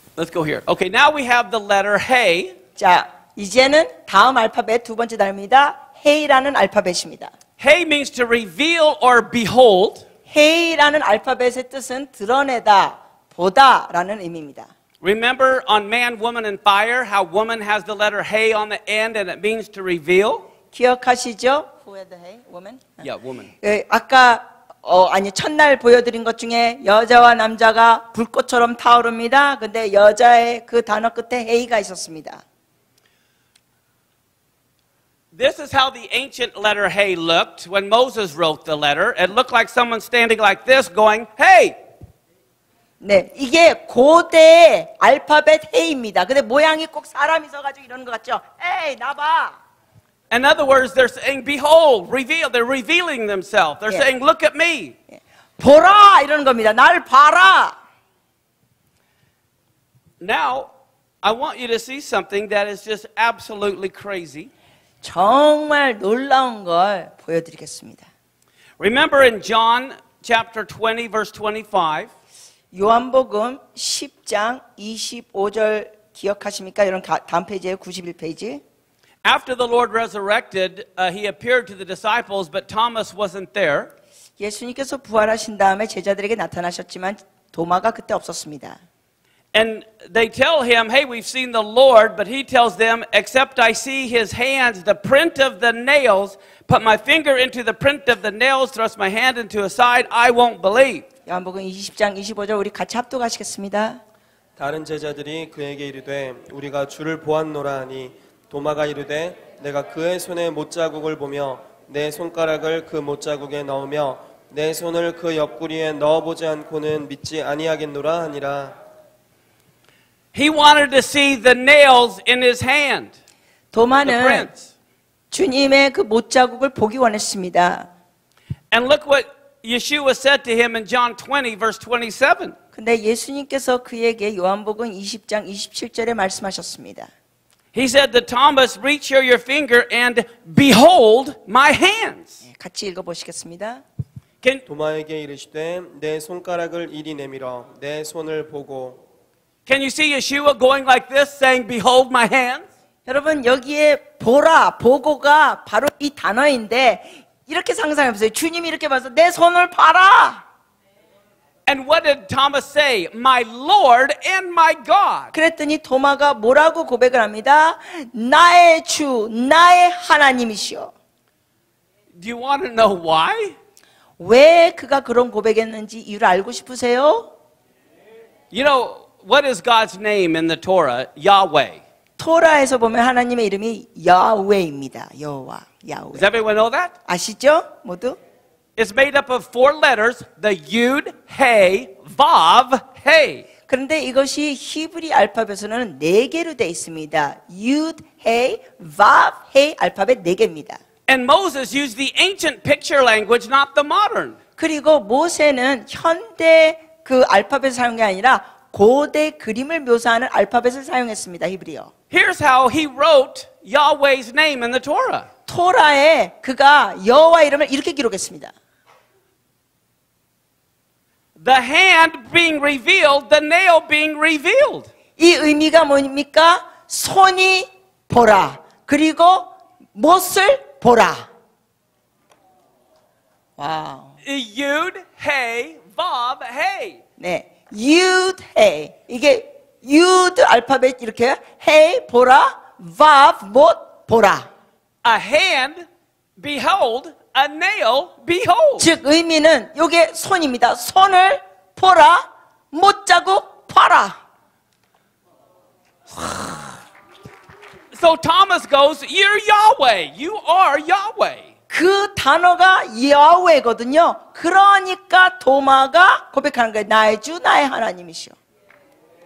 Let's go here. Okay, now we have the letter hey. 자, 이제는 다음 알파벳 두 번째 단어입니다. hey라는 알파벳입니다. Hey means to reveal or behold. hey라는 알파벳의 뜻은 드러내다, 보다라는 의미입니다. Remember on man, woman, and fire how woman has the letter hey on the end and it means to reveal? 기억하시죠? Who had the hey? Woman? Yeah, woman. 에 아까 어, 아니 첫날 보여드린 것 중에 여자와 남자가 불꽃처럼 타오릅니다. 근데 여자의 그 단어 끝에 헤이가 있었습니다. This is how the ancient letter Hey looked when Moses wrote the letter. It looked like someone standing like this going, Hey! 네, 이게 고대 알파벳 헤이입니다. 근데 모양이 꼭 사람이 서 가지고 이러는 것 같죠? 에이, 나 봐. In other words, they're saying, Behold, reveal. They're revealing themselves. They're 예. saying, Look at me. 보라! 이러는 겁니다. 날 봐라! Now, I want you to see something that is just absolutely crazy. 정말 놀라운 걸 보여드리겠습니다. Remember in John chapter 20 verse 25 요한복음 10장 25절 기억하십니까? 다음 페이지에 91페이지. After the Lord resurrected, uh, he appeared to the disciples, but Thomas wasn't there. 예수님께서 부활하신 다음에 제자들에게 나타나셨지만 도마가 그때 없었습니다. And they tell him, "Hey, we've seen the Lord," but he tells them, "Except I see his hands, the print of the nails, put my finger into the print of the nails, thrust my hand into his side, I won't believe." 요한복음 20장 25절 우리 같이 합독하시겠습니다. 다른 제자들이 그에게 이르되 우리가 주를 보았노라 하니 도마가 이르되 내가 그의 손에 못자국을 보며 내 손가락을 그 못자국에 넣으며 내 손을 그 옆구리에 넣어보지 않고는 믿지 아니하겠노라 하니라 He wanted to see the nails in his hand, 도마는. 주님의 그 못자국을 보기 원했습니다. And look what Yeshua said to him in John 20, verse 27. 근데 예수님께서 그에게 요한복음 20장 27절에 말씀하셨습니다. He said to Thomas, Reach here your finger and behold my hands. 같이 읽어 보시겠습니다. Can, 도마에게 이르시되 내 손가락을 이리 내밀어 내 손을 보고 can you see Yeshua going like this, saying, Behold my hands? 여러분 여기에 보라, 보고가 바로 이 단어인데 이렇게 상상해 보세요. 주님이 이렇게 봐서 내 손을 봐라. And what did Thomas say? My Lord and my God. 그랬더니 도마가 뭐라고 고백을 합니다. 나의 주, 나의 하나님이시오. Do you want to know why? 왜 그가 그런 고백했는지 이유를 알고 싶으세요? You know what is God's name in the Torah? Yahweh. 토라에서 보면 하나님의 이름이 야훼입니다. 여호와, 야훼. Does everyone know that? 아시죠? 모두? It's made up of four letters, the Yud, Hey, Vav, Hey. 그런데 이것이 히브리 알파벳으로는 네 개로 되어 있습니다. Yud, Hey, Vav, Hey 알파벳 네 개입니다. And Moses used the ancient picture language, not the modern. 그리고 모세는 현대 그 알파벳을 사용한 게 아니라 고대 그림을 묘사하는 알파벳을 사용했습니다. 히브리어. Here's how he wrote Yahweh's name in the Torah. 토라에 그가 여호와 이름을 이렇게 기록했습니다. The hand being revealed, the nail being revealed. 이 의미가 뭡니까? 손이 보라. 그리고 못을 보라. 와우. Yud, Hey, Vav, Hey. 네. Yud, Hey. 이게 Yud 알파벳 이렇게 Hey 보라, Vav 못 보라. A hand, behold, a nail, behold. 즉 의미는 요게 손입니다. 손을 보라, 못 자국 봐라. So Thomas goes, You're Yahweh. You are Yahweh. 그 단어가 야훼거든요. 그러니까 도마가 고백하는 거예요. 나의 주, 나의 하나님이시여.